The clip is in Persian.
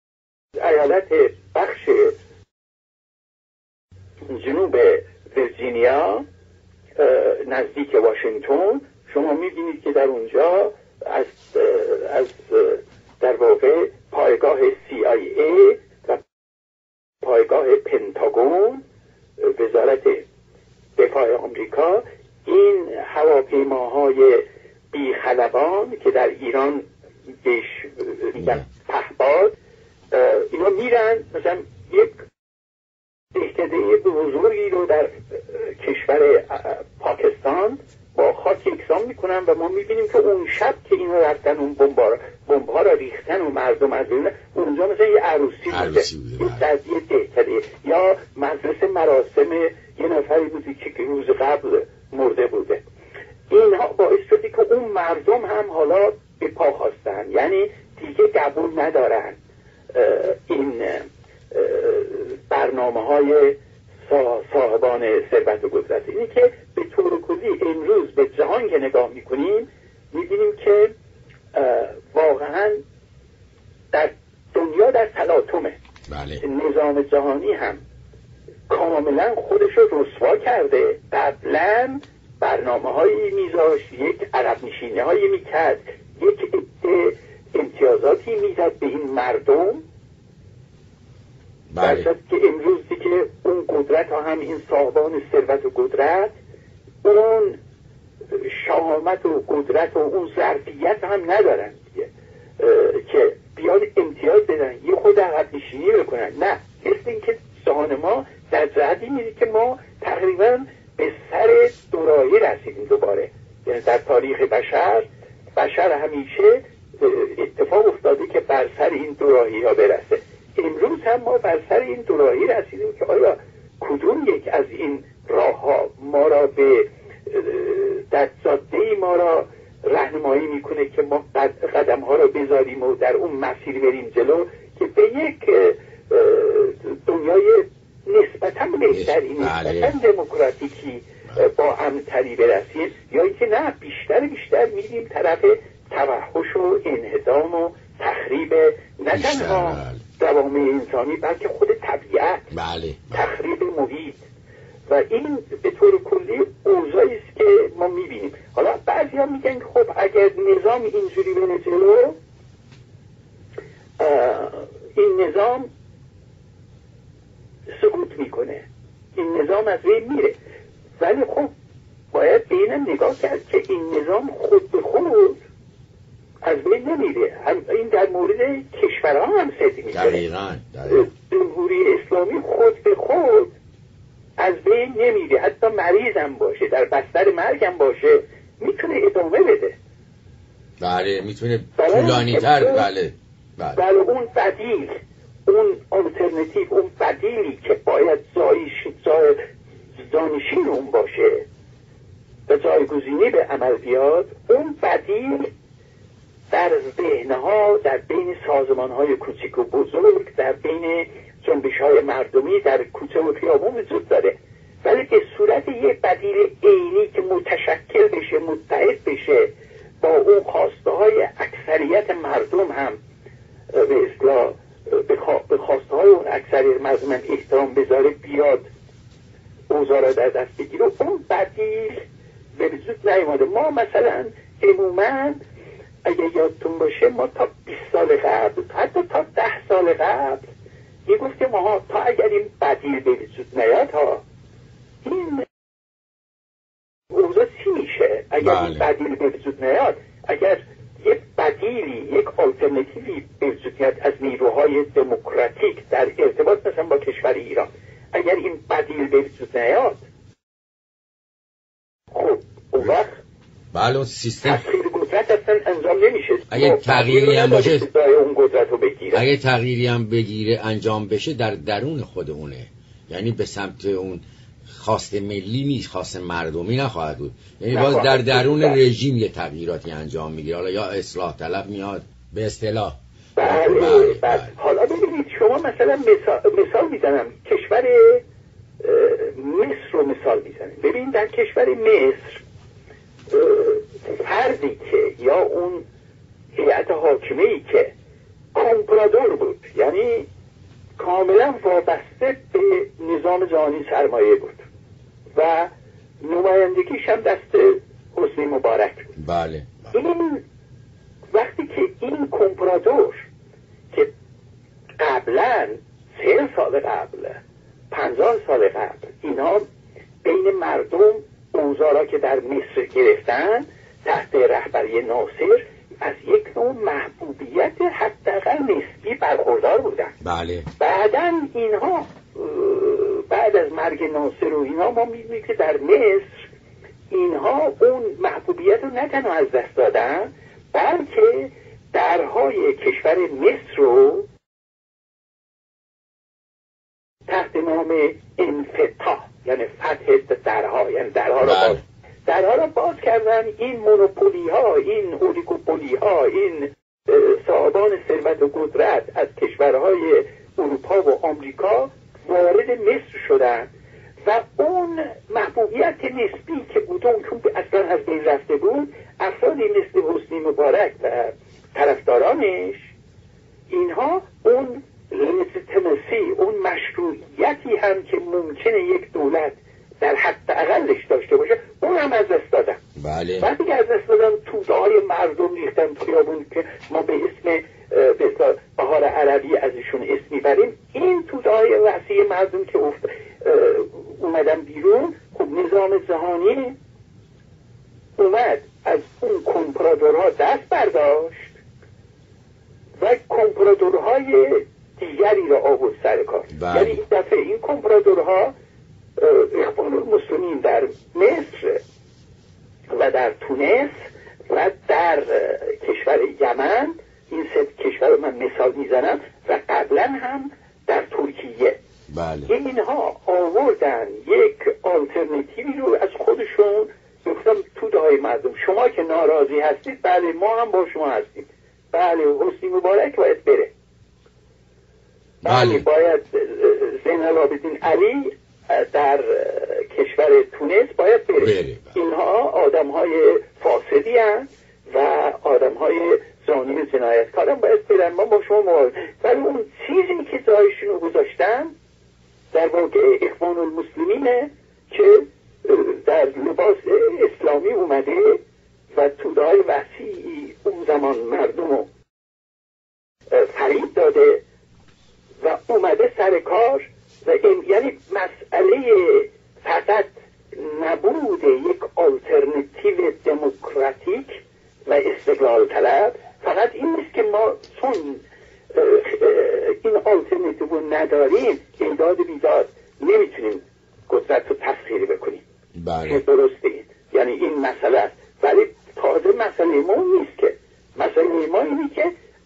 ایالت بخش جنوب ویرجینیا نزدیک واشنگتن شما می‌بینید که در اونجا از از در واقع پایگاه CIA و پایگاه پنتاگون وزارت دفاع آمریکا این هواپیماهای بیخلبان که در ایران بهش میگن پهباد اینا میرن مثلا یک دهکده بزرگی رو در کشور پاکستان با خاک یکسان می‌کنن و ما می‌بینیم که اون شب که اینا رفتن اون بمب ها را ریختن و مردم از اونجا مثلا یه عروسی بوده. یه بله. دهکده یا مجلس مراسم یه نفری بودی که روز قبل مرده بوده. اینها باعث شدی که اون مردم هم حالا به پا خواستن. یعنی دیگه قبول ندارن. این برنامه های صاحبان ثروت و قدرت. اینی که به طور کلی امروز به جهان که نگاه می‌کنیم می‌بینیم که واقعا در دنیا در تلاطمه. بله. نظام جهانی هم کاملا خودش رو رسوا کرده. قبلا برنامه هایی میذاشت یک عرب نشینه هایی می‌کرد یک امتیازاتی می‌زد به این مردم. بله. که امروز که اون قدرت ها هم این صاحبان ثروت و قدرت اون شهامت و قدرت و اون ظرفیت هم ندارن دیگه. که بیان امتیاز بدن یه خود عقب نشینی بکنن. نه مثل اینکه جهان ما در جهتی میده که ما تقریبا به سر دورایی رسیدیم دوباره. یعنی در تاریخ بشر بشر همیشه اتفاق افتاده که بر سر این دوراهی ها برسه. امروز هم ما بر سر این دوراهی رسیدیم که آیا کدوم یک از این راه ها ما را به در ای ما را رهنمایی می‌کنه که ما قدم ها را بذاریم و در اون مسیر بریم جلو که به یک دنیای نسبتا بهتری بله. نسبتا دموکراتیکی با امتری برسیم یا اینکه نه بیشتر بیشتر میریم طرف توحش و انهدام و تخریب نه تنها جوامع انسانی بلکه خود طبیعت. بله. تخریب محیط. و این به طور کلی اوضاعی است که ما می‌بینیم. حالا بعضی هم میگن خب اگر نظام اینجوری بره جلو این نظام سقوط می‌کنه این نظام از بین میره. ولی خب باید به اینم نگاه کرد که این نظام خود به خود از بین نمیره. این در مورد کشورها هم ست میشه. جمهوری اسلامی خود به خود از بین نمیره. حتی مریض هم باشه در بستر مرگ هم باشه می‌تونه ادامه بده. بله می‌تونه طولانی تر بله. بله. بله. اون بدیل اون آلترنتیو اون بدیلی که باید زایش زانشین اون باشه. و جایگزینی به عمل بیاد اون بدیل در ذهنها در بین سازمان های کوچک و بزرگ در بین جنبش های مردمی در کوچه و خیابون وجود داره. ولی به صورت یه بدیل عینی که متشکل بشه متحد بشه با اون خواسته های اکثریت مردم هم به اصلاح به خواسته های اون اکثریت مردم هم احترام بذاره بیاد اوضاع را در دست بگیره اون بدیل به وجود نیومده ما مثلا عموما اگه یادتون باشه ما تا 20 سال قبل حتی تا ده سال قبل می‌گفتیم ما تا اگر این بدیل به وجود نیاد ها این اوضاع چی اگر این بله. بدیل به وجود نیاد اگر یک بدیلی یک آلترنتیوی به وجود نیاد از نیروهای دموکراتیک در ارتباط مثلا با کشور ایران اگر این بدیل به وجود نیاد خب اون وقت بله سیستم قدرت اصلا انجام نمیشه. اگه تغییری هم باشه اون قدرت رو بگیره. اگه تغییری هم بگیره انجام بشه در درون خود اونه یعنی به سمت اون خواست ملی نیست خواست مردمی نخواهد بود. یعنی باز در درون رژیم یه تغییراتی انجام می‌گیره. حالا یا اصلاح طلب میاد به اصطلاح. بله, بله, بله. حالا ببینید شما مثلا مثال, می‌زنم. کشور مصر رو مثال می‌زنم ببین در کشور مصر فردی که یا اون هیئت حاکمه ای که کمپرادور بود یعنی کاملا وابسته به نظام جهانی سرمایه بود. و نمایندگیش هم دست حسنی مبارک. بود بله, بله. این وقتی که این کمپرادور که قبلا سه سال قبل پنجاه سال قبل اینا بین مردم اوزارا که در مصر گرفتن تحت رهبری ناصر از یک نوع محبوبیت حداقل نسبی برخوردار بودن. بله. بعدا اینها بعد از مرگ ناصر و اینا ما می‌بینیم که در مصر اینها اون محبوبیت رو نه تنها از دست دادن بلکه درهای کشور مصر رو تحت نام انفتاح یعنی فتح درها یعنی درها رو بله. باز درها رو باز کردن این مونوپولی ها این اولیگوپولی ها این صاحبان ثروت و قدرت از کشورهای اروپا و آمریکا وارد مصر شدن و اون محبوبیت نسبی که بود اون چون اصلا از بین رفته بود افرادی مثل حسنی مبارک و طرفدارانش اینها اون لجیتمسی اون مشروعیتی هم که ممکنه یک دولت در حد اقلش داشته باشه اون هم از دست دادن. بله. وقتی که از دست دادن توده های مردم ریختن خیابون که ما به اسم عربی ازشون اسم می‌بریم این توده های وسیع مردم که افت اومدن بیرون خب نظام جهانی اومد از اون کمپرادورها دست برداشت و کمپرادورهای دیگری را آورد سر کار بله. یعنی این دفعه این کمپرادورها اخوان المسلمین در مصر و در تونس و در کشور یمن این سه کشور من مثال می‌زنم و قبلا هم در ترکیه بله. اینها آوردن یک آلترنتیوی رو از خودشون گفتم تو دهای مردم شما که ناراضی هستید بله ما هم با شما هستیم بله حسنی مبارک باید بره بله, بله. باید زین العابدین علی در کشور تونس باید بره, بله. اینها آدم های فاسدی هست و آدم های زانی جنایتکار هم باید برن. ما با شما ولی اون چیزی که جایشون رو گذاشتن در واقع اخوان المسلمینه که در لباس اسلامی اومده و تودهای وسیعی اون زمان مردم رو فریب داده و اومده سر کار و یعنی مسئله فقط نبود یک آلترنتیو دموکراتیک و استقلال طلب فقط این نیست که ما چون این آلترنتیو رو نداریم امداد بیداد نمی‌تونیم قدرت رو تسخیری بکنیم بله درسته یعنی این مسئله است ولی تازه مسئله ما نیست که مسئله ما اینه که